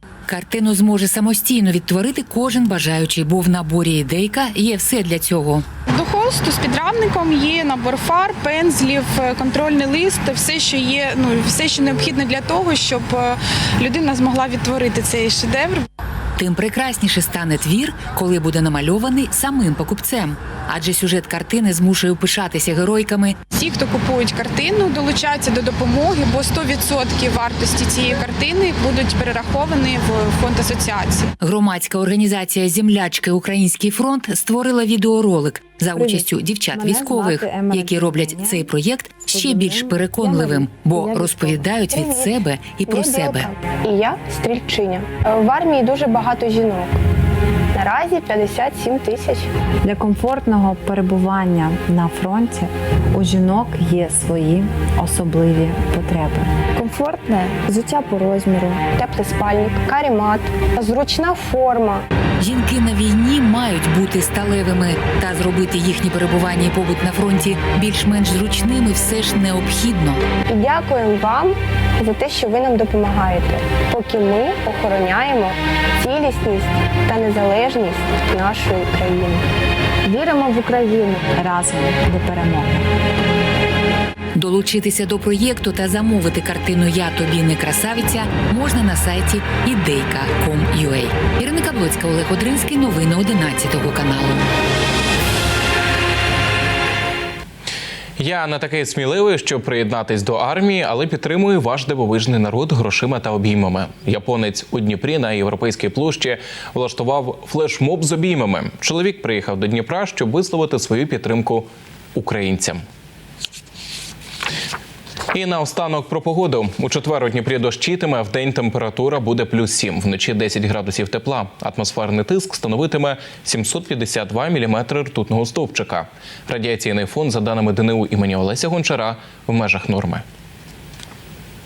Картину зможе самостійно відтворити кожен бажаючий, бо в наборі ідейка є все для цього. До холсту з підрамником є набор фар, пензлів, е, контрольний лист, все, що є, ну все, що необхідно для того, щоб е, людина змогла відтворити цей шедевр. Тим прекрасніше стане твір, коли буде намальований самим покупцем. Адже сюжет картини змушує пишатися геройками. Ті, хто купують картину, долучаються до допомоги, бо 100% вартості цієї картини будуть перераховані в фонд асоціації. Громадська організація Землячки Український фронт створила відеоролик за участю дівчат військових, які роблять цей проєкт ще більш переконливим, бо розповідають від себе і про себе. І я стрільчиня. Е, В армії дуже багато жінок. Наразі 57 тисяч. Для комфортного перебування на фронті у жінок є свої особливі потреби. Комфортне взуття по розміру, теплий спальник, карімат, зручна форма. Жінки на війні мають бути сталевими та зробити їхнє перебування і побут на фронті більш-менш зручними все ж необхідно. І дякуємо вам за те, що ви нам допомагаєте, поки ми охороняємо цілісність та незалежність нашої країни. Віримо в Україну разом до перемоги. Долучитися до проєкту та замовити картину Я тобі не красавиця можна на сайті ідейка.com.ua. Ірина Каблоцька, Олег Одринський. Новини 11 каналу. Я не такий сміливий, щоб приєднатись до армії, але підтримую ваш дивовижний народ грошима та обіймами. Японець у Дніпрі на європейській площі влаштував флешмоб з обіймами. Чоловік приїхав до Дніпра, щоб висловити свою підтримку українцям. І наостанок про погоду. У четвер у Дніпрі дощитиме, в день температура буде плюс 7, вночі 10 градусів тепла. Атмосферний тиск становитиме 752 мм ртутного стовпчика. Радіаційний фон, за даними ДНУ імені Олеся Гончара, в межах норми.